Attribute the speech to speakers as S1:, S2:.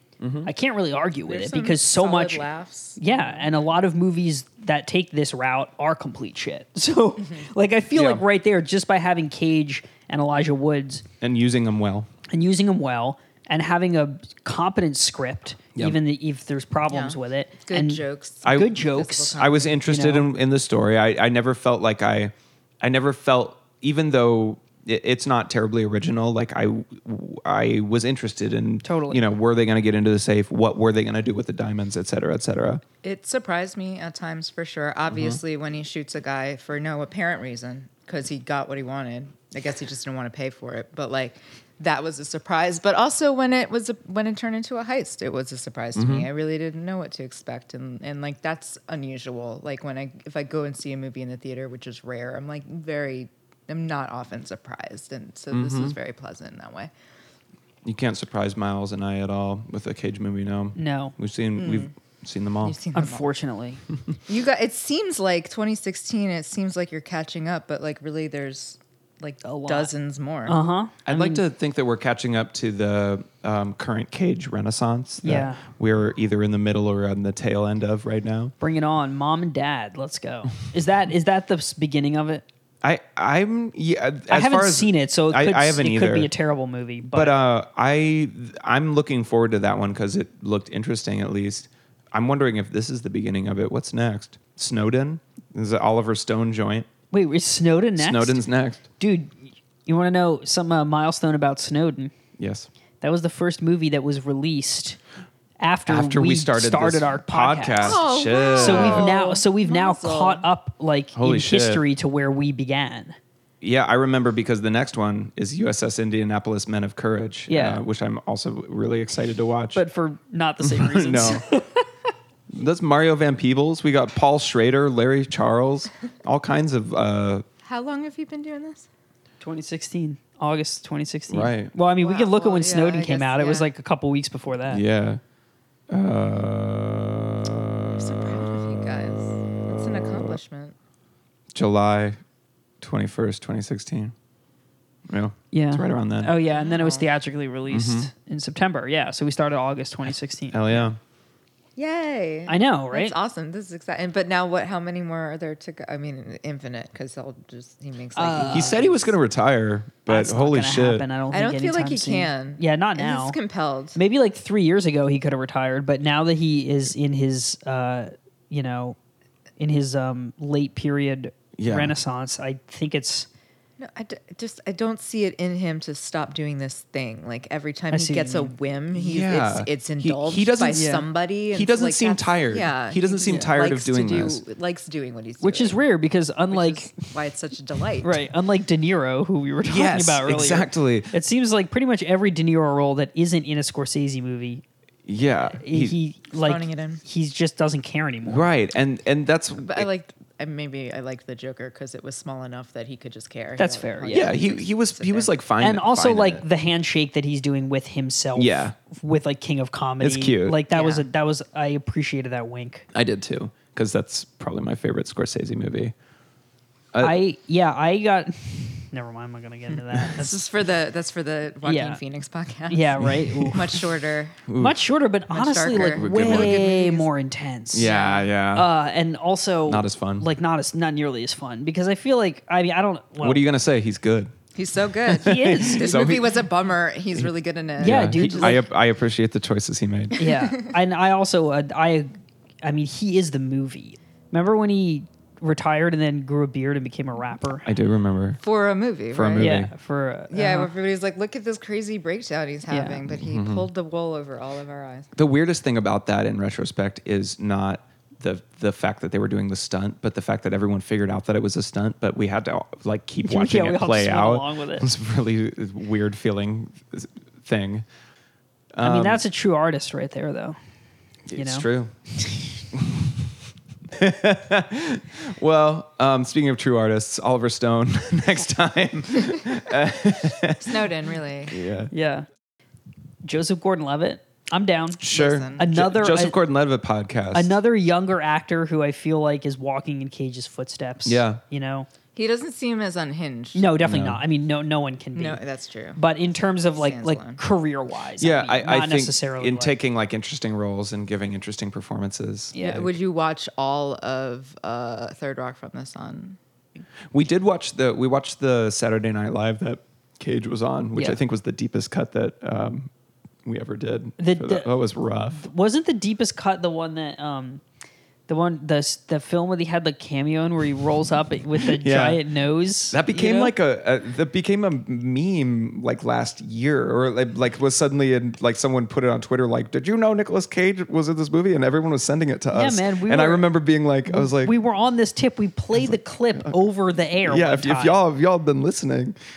S1: Mm-hmm.
S2: I can't really argue with
S3: There's
S2: it because so
S3: solid
S2: much.
S3: laughs.
S2: Yeah, and a lot of movies that take this route are complete shit. So, like, I feel
S4: Yeah.
S2: like right there, just by having Cage and Elijah Woods
S4: and using them well.
S2: and using them well and having a competent script,
S4: Yep.
S2: even the, if there's problems
S3: Yeah.
S2: with it.
S3: Good
S2: and
S3: jokes.
S4: I-
S2: good jokes.
S4: I was interested
S2: know?
S4: in, in the story. I, I never felt like I, I never felt even though it, it's not terribly original. Like I, I was interested in
S2: Totally.
S4: You know, were they going to get into the safe? What were they going to do with the diamonds, et cetera, et cetera?
S3: It surprised me at times for sure. Mm-hmm. Obviously, when he shoots a guy for no apparent reason because he got what he wanted. I guess he just didn't want to pay for it. But like that was a surprise. But also when it was a, when it turned into a heist, it was a surprise to me. Mm-hmm. I really didn't know what to expect, and and like that's unusual. Like when I if I go and see a movie in the theater, which is rare, I'm like very. I'm not often surprised, and so this is very pleasant in that way.
S4: You can't surprise Miles and I at all with a Cage movie. No,
S2: No.
S4: we've seen we've seen them all.
S3: You've seen them all.
S2: Unfortunately.
S3: You got. It seems like 2016. It seems like you're catching up, but like really, there's like
S2: A lot.
S3: dozens more.
S2: Uh huh.
S4: I'd like to think that we're catching up to the um, current Cage renaissance. that
S2: Yeah.
S4: we're either in the middle or on the tail end of right now.
S2: Bring it on, mom and dad. Let's go. Is that is that the beginning of it?
S4: I I'm yeah. As
S2: I haven't
S4: as,
S2: seen it, so it
S4: I,
S2: could,
S4: I haven't
S2: it
S4: either.
S2: could be a terrible movie. But,
S4: but uh, I I'm looking forward to that one because it looked interesting at least. I'm wondering if this is the beginning of it. What's next? Snowden is it Oliver Stone joint?
S2: wait, is Snowden next?
S4: Snowden's next.
S2: dude. You want to know some uh, milestone about Snowden?
S4: Yes.
S2: That was the first movie that was released after,
S4: After we, started, this
S2: our podcast.
S3: Oh, wow.
S2: So we've now so we've now
S3: Mazel.
S2: caught up like
S4: Holy
S2: in
S4: shit.
S2: history to where we began.
S4: Yeah, I remember because the next one is USS Indianapolis Men of Courage.
S2: Yeah.
S4: uh, which I'm also really excited to watch.
S2: But for not the same reasons.
S4: no. That's Mario Van Peebles. We got Paul Schrader, Larry Charles, all kinds of. Uh,
S3: How long have you been doing this?
S2: 2016, August 2016.
S4: Right.
S2: Well, I mean, we
S3: Wow.
S2: could look at when
S3: yeah,
S2: Snowden
S3: I
S2: came
S3: guess,
S2: out. It was like a couple weeks before that.
S4: yeah.
S3: I'm so proud of you guys. It's an accomplishment.
S4: July 21st, 2016. Yeah.
S2: Yeah.
S4: It's right around then.
S2: Oh yeah, and then it was theatrically released
S4: Mm-hmm.
S2: in September. Yeah, so we started August 2016.
S4: Hell yeah.
S3: Yay!
S2: I know, right?
S3: It's awesome. This is exciting. But now, what? How many more are there to go? I mean, infinite, because he'll just he makes like.
S2: Uh,
S4: He said he was going to retire, but holy shit.
S2: happen, I don't.
S3: I don't feel like he
S2: soon.
S3: can.
S2: Yeah, not
S3: And
S2: now.
S3: He's compelled.
S2: Maybe like three years ago he could have retired, but now that he is in his, uh, you know, in his um, late period
S4: Yeah.
S2: renaissance, I think it's
S3: No, I d- just I don't see it in him to stop doing this thing. Like every time
S2: I
S3: he
S2: see
S3: gets a whim, he's,
S4: Yeah.
S3: it's, it's
S4: He-
S3: indulged
S4: he doesn't-
S3: by
S4: Yeah.
S3: somebody. and
S4: He doesn't
S3: like
S4: seem
S3: that's-
S4: tired.
S3: Yeah,
S4: He doesn't seem tired of
S3: likes to
S4: doing
S3: do-
S4: this.
S3: Likes doing what he's doing,
S2: which is rare because
S3: which
S2: unlike
S3: is why it's such a delight.
S2: right, unlike De Niro, who we were talking
S4: Yes,
S2: about earlier,
S4: exactly.
S2: It seems like pretty much every De Niro role that isn't in a Scorsese movie,
S4: Yeah.
S2: he,
S4: he-
S2: like
S3: Phoning it in.
S2: he just doesn't care anymore.
S4: right. And and that's
S3: But I liked. I maybe I liked the Joker because it was small enough that he could just care.
S2: That's
S3: don't
S2: fair,
S3: want
S2: yeah.
S4: yeah, he
S3: just
S4: he was
S3: sit
S4: he was
S3: there.
S4: like fine.
S2: and also
S4: fine in
S2: like
S4: it.
S2: the handshake that he's doing with himself
S4: Yeah.
S2: with like king of comedy
S4: It's cute.
S2: like that was a
S3: Yeah.
S2: that was i appreciated that wink
S4: I did too because that's probably my favorite Scorsese movie. Uh,
S2: i yeah i got never mind i'm not gonna get into that
S3: This is for the that's for the Joaquin
S2: Yeah.
S3: Phoenix podcast.
S2: yeah right Ooh.
S3: much shorter.
S2: much shorter but
S3: Much
S2: honestly
S3: darker.
S2: like
S4: Good
S2: way
S4: one.
S3: Good
S2: more intense
S4: Yeah, yeah.
S2: uh and also
S4: Not as fun.
S2: like not as not nearly as fun because i feel like i mean i don't well,
S4: what are you gonna say? He's good.
S3: He's so good.
S2: he is
S3: This
S4: So
S3: movie
S4: he-
S3: was a bummer. He's really good in it.
S2: Yeah, dude,
S4: he-
S2: like-
S4: I ap- I appreciate the choices he made.
S2: yeah and i also uh, i i mean he is the movie remember when he retired and then grew a beard and became a rapper.
S4: I do remember.
S3: For a movie,
S4: For a
S3: right?
S4: movie.
S2: Yeah, for uh,
S3: Yeah,
S2: uh,
S3: everybody's like, look at this crazy breakdown he's
S2: Yeah.
S3: having, but he
S4: Mm-hmm.
S3: pulled the wool over all of our eyes.
S4: The weirdest thing about that in retrospect is not the the fact that they were doing the stunt, but the fact that everyone figured out that it was a stunt, but we had to like keep
S2: Yeah,
S4: watching
S2: we
S4: it
S2: all
S4: play
S2: just went
S4: out.
S2: along with it.
S4: It was a really weird feeling thing.
S2: I mean, that's a true artist right there, though. You
S4: it's
S2: know?
S4: true. well, um, speaking of true artists, Oliver Stone next time.
S3: Snowden, really.
S4: yeah.
S2: Yeah. Joseph Gordon-Levitt. I'm down.
S4: Sure.
S3: Listen.
S2: Another-
S4: Jo- Joseph Gordon-Levitt podcast.
S2: Another younger actor who I feel like is walking in Cage's footsteps.
S4: Yeah.
S2: You know?
S3: He doesn't seem as unhinged.
S2: No, definitely
S4: No.
S2: not. I mean, no, no one can be.
S3: No, that's true.
S2: but in terms of like
S3: Stands
S2: like career wise,
S4: Yeah,
S2: I,
S4: I,
S2: mean,
S4: I,
S2: not
S4: think
S2: necessarily
S4: in
S2: like-
S4: taking like interesting roles and giving interesting performances.
S2: Yeah.
S3: Would you watch all of uh, Third Rock from the Sun?
S4: We did watch the we watched the Saturday Night Live that Cage was on, which
S2: Yeah.
S4: I think was the deepest cut that um, we ever did.
S2: The-
S4: for that.
S2: the-
S4: that was rough.
S2: wasn't the deepest cut the one that um the one the the film where he had the cameo in where he rolls up with the
S4: Yeah.
S2: giant nose
S4: That
S2: you
S4: became
S2: know?
S4: like a, a that became a meme like last year, or like, like was suddenly in like someone put it on Twitter like, did you know Nicolas Cage was in this movie? And everyone was sending it to
S2: Yeah,
S4: us.
S2: man, we
S4: and I
S2: were-
S4: remember being like, I was like,
S2: we were on this tip. We played the clip uh, over the air.
S4: yeah,
S2: one
S4: if, if
S2: time.
S4: y'all if y'all been listening,